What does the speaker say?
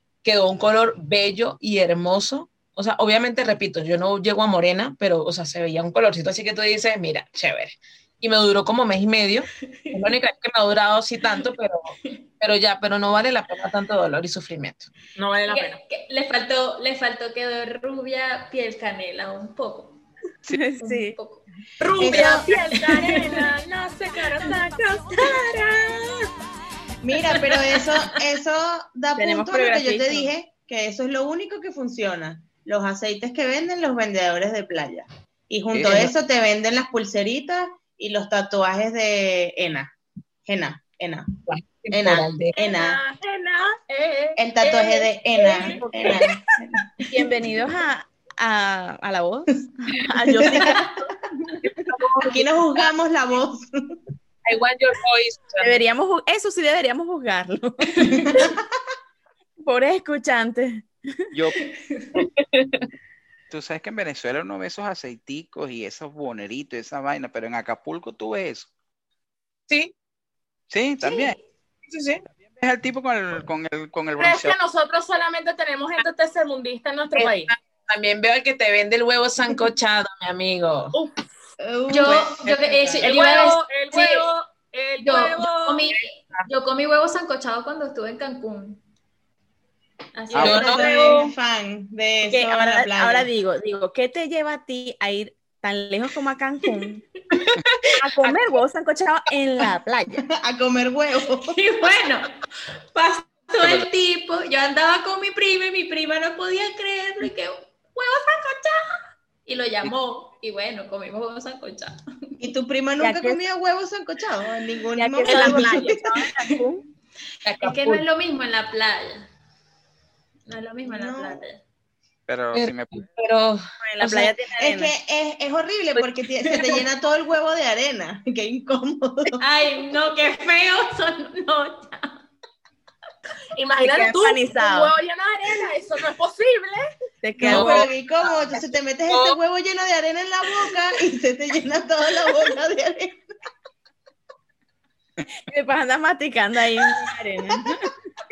quedó un color bello y hermoso. O sea, obviamente, repito, yo no llego a morena, pero, o sea, se veía un colorcito así que tú dices, mira, chévere. Y me duró como mes y medio. Es la única vez que me ha durado así tanto, pero, pero ya, pero no vale la pena tanto dolor y sufrimiento. No vale la Que- pena. que Le faltó, le faltó quedó rubia piel canela un poco. un Sí. poco. Rubia, piel carena, no se cara, Mira, pero eso, eso da Tenemos punto a lo que yo te coreografía y todo. dije, que eso es lo único que funciona. Los aceites que venden los vendedores de playa. Y junto a Ena. eso te venden las pulseritas y los tatuajes de Ena. Ena, Ena, Temporal de- Ena. eh, El tatuaje de Ena. Ena. Bienvenidos a, a, a la voz. A yo sí que- Aquí no juzgamos la voz. I want your voice. O sea, Eh, deberíamos, ju- eso sí deberíamos juzgarlo. Pobres escuchantes. Yo. Tú sabes que en Venezuela uno ve esos aceiticos y esos boneritos y esa vaina, pero en Acapulco tú ves eso. Sí, Sí, también. sí, sí. Es el tipo con el, con el, con el Pero es que bronceador. nosotros solamente tenemos gente tercermundista en nuestro país. También veo el que te vende el huevo sancochado, mi amigo. Yo, yo, que- eh, sí, El yo iba a decir- huevo, el sí. huevo, el yo- huevo. yo comí, yo comí huevo sancochado cuando estuve en Cancún. Así Ah, Yo Yo que- no no soy veo- fan de eso. Que en la ahora, playa. ahora digo, digo, ¿qué te lleva a ti a ir tan lejos como a Cancún a comer huevos sancochados en la playa? a comer huevo. Y bueno, pasó el tipo, yo andaba con mi prima y mi prima no podía creerlo y que huevo sancochado. y lo llamó y bueno, comimos huevos sancochados. ¿Y tu prima nunca que- comió huevos sancochados? En ningún Ya que momento. la Es que no es lo mismo en la playa. No es lo mismo en la No. playa. Pero si me Pero En la O sea, playa tiene Es arena. que es, es horrible porque ti- se te llena todo el huevo de arena. Qué incómodo. Ay, no, qué feo son. No, ya. Imagínate queda tú, un empanizado. huevo lleno de arena, eso no es posible. Te queda No, huevo. pero ¿y cómo? Entonces te metes este huevo lleno de arena en la boca y se te llena toda la boca de arena. Y después andas masticando ahí en la arena.